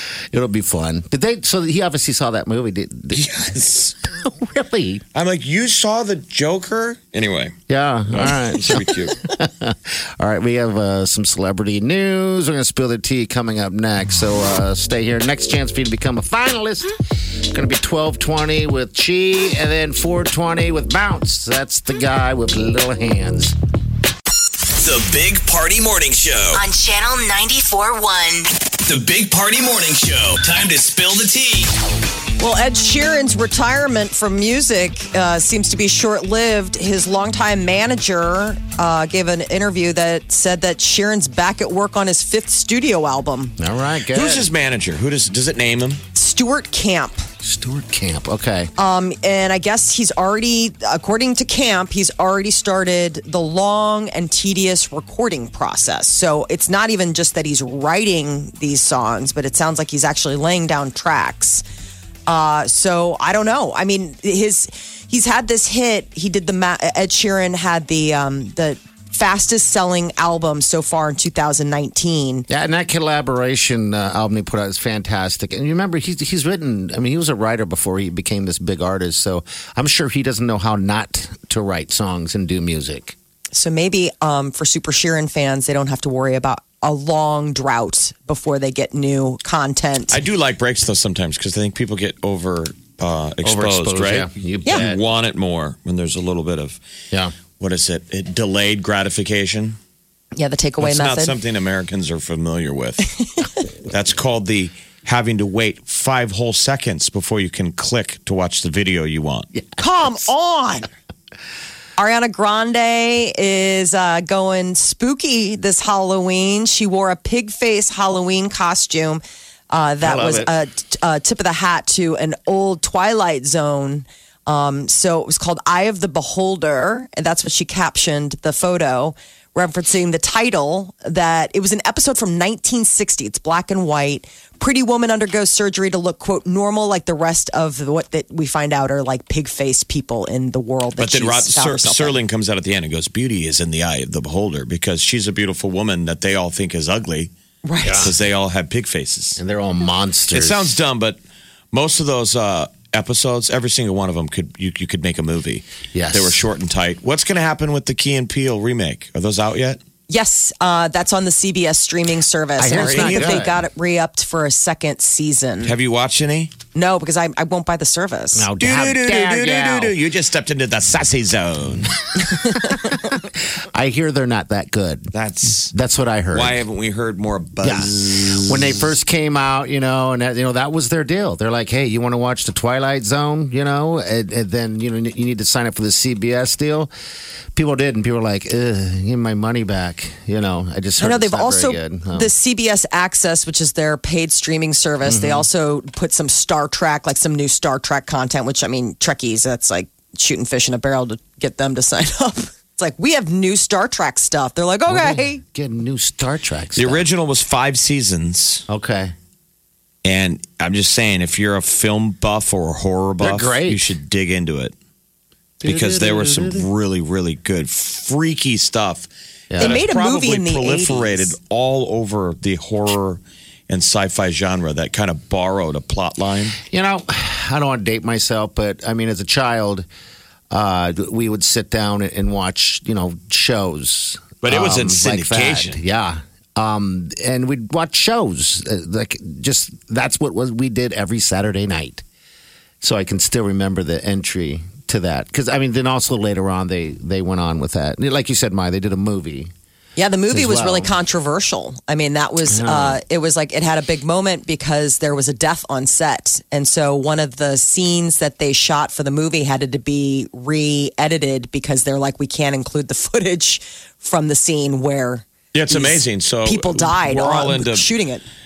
It'll be fun. Did they? So he obviously saw that movie. Did, did Yes. really? I'm like, you saw the Joker? Anyway, Yeah. All right. it should be cute. All right, we have uh, some celebrity news. We're going to spill the tea coming up next. So uh, stay here. Next chance for you to become a finalist. Going to be 1220 with Chi and then 420 with Bounce. That's the guy with little hands. The Big Party Morning Show. on Channel 94.1. The Big Party Morning Show. Time to spill the tea. Well, Ed Sheeran's retirement from music uh, seems to be short lived. His longtime manager uh, gave an interview that said that Sheeran's back at work on his fifth studio album, All right, good. Who's his manager? Who does does it name him? Stuart Camp. Stuart Camp? Okay. Um, and I guess he's already, according to Camp, he's already started the long and tedious recording process. So it's not even just that he's writing these songs, but it sounds like he's actually laying down tracks. Uh, so I don't know. I mean, his he's had this hit. He did the ma- Ed Sheeran had the um, the fastest selling album so far in 2019. Yeah, and that collaboration uh, album he put out is fantastic. And you remember, he's he's written. I mean, he was a writer before he became this big artist. So I'm sure he doesn't know how not to write songs and do music. So maybe um, for Super Sheeran fans, they don't have to worry about a long drought before they get new content. I do like breaks though sometimes because I think people get over uh, exposed, Overexposed, right? yeah. You You bet. want it more when there's a little bit of Yeah. what is it? it delayed gratification. yeah, the takeaway That's method. not something Americans are familiar with. That's called the having to wait five whole seconds before you can click to watch the video you want. Come on. Ariana Grande is uh, going spooky this Halloween. She wore a pig face Halloween costume. Uh, that was a, t- a tip of the hat to an old Twilight Zone. Um, so it was called Eye of the Beholder, and that's what she captioned the photo, referencing the title that it was an episode from 1960. It's black and white. Pretty woman undergoes surgery to look, quote, normal like the rest of what that we find out are like pig faced people in the world. That But then she's Rod found Ser- herself in. Serling comes out at the end and goes, Beauty is in the eye of the beholder because she's a beautiful woman that they all think is ugly Right. because they all have pig faces. and they're all monsters. It sounds dumb, but most of those uh, episodes, every single one of them, could you, you could make a movie. Yes. they were short and tight. What's going to happen with the Key and Peele remake? Are those out yet? Yes, uh, that's on the CBS streaming service. I and hear I it's think not that they good. got it re upped for a second season. Have you watched any? No, because I, I won't buy the service. Now, how dare you. You just stepped into the sassy zone. I hear they're not that good. That's That's what I heard. why haven't we heard more Yeah. buzz? When they first came out, you know, and that, you know that was their deal. They're like, "Hey, you want to watch the Twilight Zone? You know, and, and then you know you need to sign up for the CBS deal." People did, and people were like, Ugh, "Give me my money back." You know, I just I heard know it's they've not also very good. Oh. the CBS Access, which is their paid streaming service. Mm-hmm. They also put some Star Trek, like some new Star Trek content. Which I mean, Trekkies, that's like shooting fish in a barrel to get them to sign up. It's like we have new Star Trek stuff. They're like, okay, getting new Star Trek. The stuff. original was five seasons, okay, and I'm just saying, if you're a film buff or a horror They're buff, great. you should dig into it because there was some really, really good, freaky stuff. they that made a probably movie in the proliferated 80s. all over the horror and sci-fi genre that kind of borrowed a plot line. You know, I don't want to date myself, but I mean, as a child, uh, we would sit down and watch, you know, shows. um, But it was in like that. syndication. yeah. Um, and we'd watch shows. Uh, like, just that's what was we did every Saturday night. So I can still remember the entry to that because I mean, then also later on they they went on with that. Like you said, Maya, they did a movie. Yeah, the movie as was really well. controversial. I mean, that was uh, it was like it had a big moment because there was a death on set, and so one of the scenes that they shot for the movie had to be re-edited because they're like, we can't include the footage from the scene where Yeah, it's these amazing. So people died We're all on into shooting it.